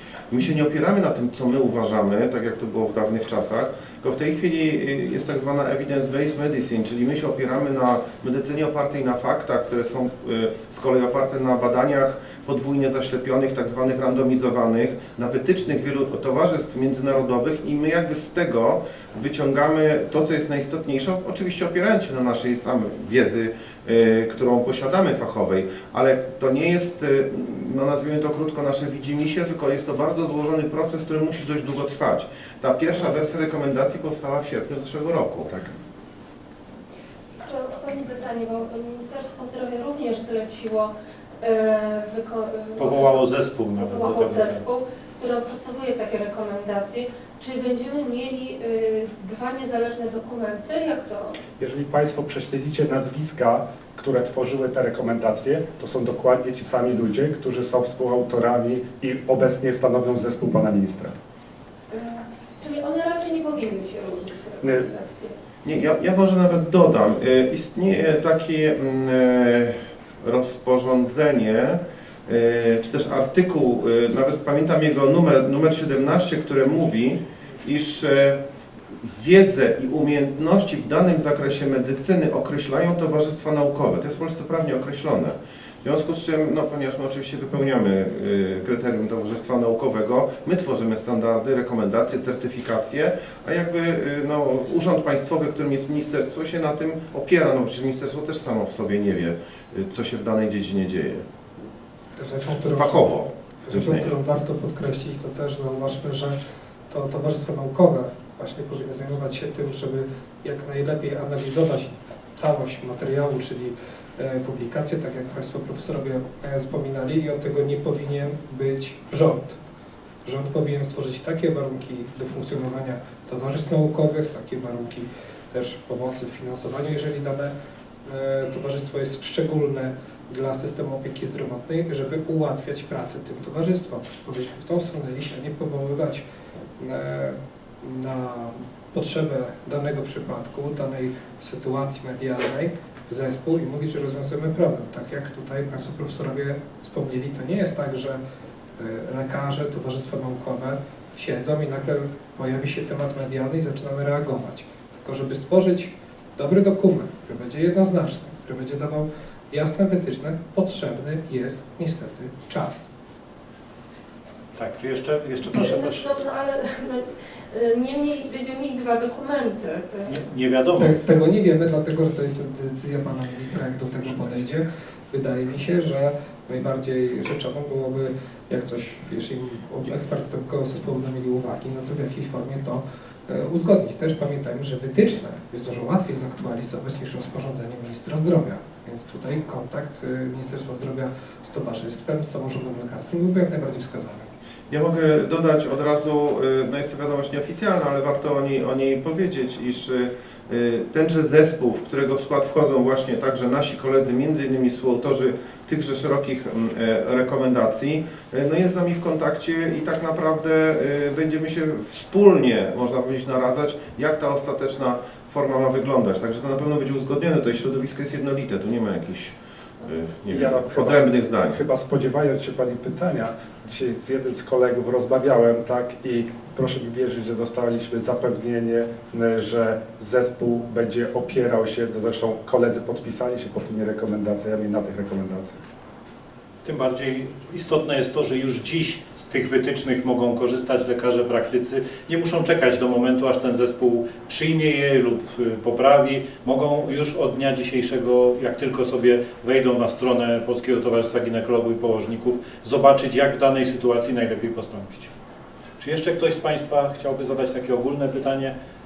My się nie opieramy na tym, co my uważamy, tak jak to było w dawnych czasach, tylko w tej chwili y, jest tak zwana evidence-based medicine, czyli my się opieramy na medycynie opartej na faktach, które są y, z kolei oparte na badaniach podwójnie zaślepionych, tak zwanych randomizowanych, na wytycznych wielu towarzystw międzynarodowych i my jakby z tego wyciągamy to, co jest najistotniejsze, oczywiście opierając się na naszej samej wiedzy, y, którą posiadamy fachowej, ale to nie jest, y, no nazwijmy to krótko, nasze widzimisię, tylko jest to bardzo złożony proces, który musi dość długo trwać. Ta pierwsza wersja rekomendacji powstała w sierpniu zeszłego roku. Tak. Jeszcze ostatnie pytanie, bo Ministerstwo Zdrowia również zleciło, e, wyko- e, Powołało zespół powołało zespół, który opracowuje takie rekomendacje. Czy będziemy mieli e, dwa niezależne dokumenty? Jak to? Jeżeli Państwo prześledzicie nazwiska, które tworzyły te rekomendacje, to są dokładnie ci sami ludzie, którzy są współautorami i obecnie stanowią zespół pana ministra. e, Czyli one raczej nie powinny się różnić, te Nie. rekomendacje. Nie, ja, ja może nawet dodam, y, istnieje takie mm, y, rozporządzenie, y, czy też artykuł, y, nawet pamiętam jego numer, numer 17, które mówi, iż y, wiedzę i umiejętności w danym zakresie medycyny określają towarzystwa naukowe. To jest w Polsce prawnie określone. W związku z czym, no, ponieważ my oczywiście wypełniamy y, kryterium towarzystwa naukowego, my tworzymy standardy, rekomendacje, certyfikacje, a jakby y, no, urząd państwowy, którym jest ministerstwo, się na tym opiera. No przecież ministerstwo też samo w sobie nie wie, y, co się w danej dziedzinie dzieje. Rzeczą, którą, Fachowo. rzeczą, którą warto podkreślić, to też zauważmy, że to towarzystwo naukowe właśnie powinno zajmować się tym, żeby jak najlepiej analizować całość materiału, czyli e, publikacje, tak jak Państwo profesorowie e, wspominali i od tego nie powinien być rząd. Rząd powinien stworzyć takie warunki do funkcjonowania towarzystw naukowych, takie warunki też pomocy w finansowaniu, jeżeli dane e, towarzystwo jest szczególne dla systemu opieki zdrowotnej, żeby ułatwiać pracę tym towarzystwom. Powinniśmy w tą stronę iść, a nie powoływać na potrzebę danego przypadku, danej sytuacji medialnej zespół i mówić, że rozwiązujemy problem. Tak jak tutaj Państwo profesorowie wspomnieli, to nie jest tak, że e, lekarze, towarzystwa naukowe siedzą i nagle pojawi się temat medialny i zaczynamy reagować. Tylko żeby stworzyć dobry dokument, który będzie jednoznaczny, który będzie dawał jasne wytyczne, potrzebny jest niestety czas. Tak, czy jeszcze, jeszcze proszę, No, proszę. no, no ale e, niemniej będziemy mieli dwa dokumenty. Te- Nie, nie wiadomo. Te, tego nie wiemy, dlatego że to jest decyzja pana ministra, jak do tego podejdzie. Wydaje mi się, że najbardziej rzeczową byłoby, jak coś, jeśli eksperty tego zespołu będą mieli uwagi, no to w jakiejś formie to e, uzgodnić. Też pamiętajmy, że wytyczne jest dużo łatwiej zaktualizować niż rozporządzenie ministra zdrowia. Więc tutaj kontakt e, Ministerstwa Zdrowia z towarzystwem, z samorządem lekarskim byłby jak najbardziej wskazany. Ja mogę dodać od razu, y, no jest to wiadomość nieoficjalna, ale warto o niej, o niej powiedzieć, iż y, tenże zespół, w którego w skład wchodzą właśnie także nasi koledzy, między innymi współautorzy tychże szerokich mm, e, rekomendacji, y, no jest z nami w kontakcie i tak naprawdę będziemy się wspólnie, można powiedzieć, naradzać, jak ta ostateczna forma ma wyglądać. Także to na pewno będzie uzgodnione, to środowisko jest jednolite, tu nie ma jakichś nie Ja wiem, chyba- odrębnych zdań. Chyba spodziewając się Pani pytania, dzisiaj z jednym z kolegów rozmawiałem, tak, i proszę mi wierzyć, że dostaliśmy zapewnienie, m, że zespół będzie opierał się, to zresztą koledzy podpisali się pod tymi rekomendacjami na tych rekomendacjach. Tym bardziej istotne jest to, że już dziś z tych wytycznych mogą korzystać lekarze praktycy. Nie muszą czekać do momentu, aż ten zespół przyjmie je lub y, poprawi. Mogą już od dnia dzisiejszego, jak tylko sobie wejdą na stronę Polskiego Towarzystwa Ginekologów i Położników, zobaczyć, jak w danej sytuacji najlepiej postąpić. Czy jeszcze ktoś z Państwa chciałby zadać takie ogólne pytanie?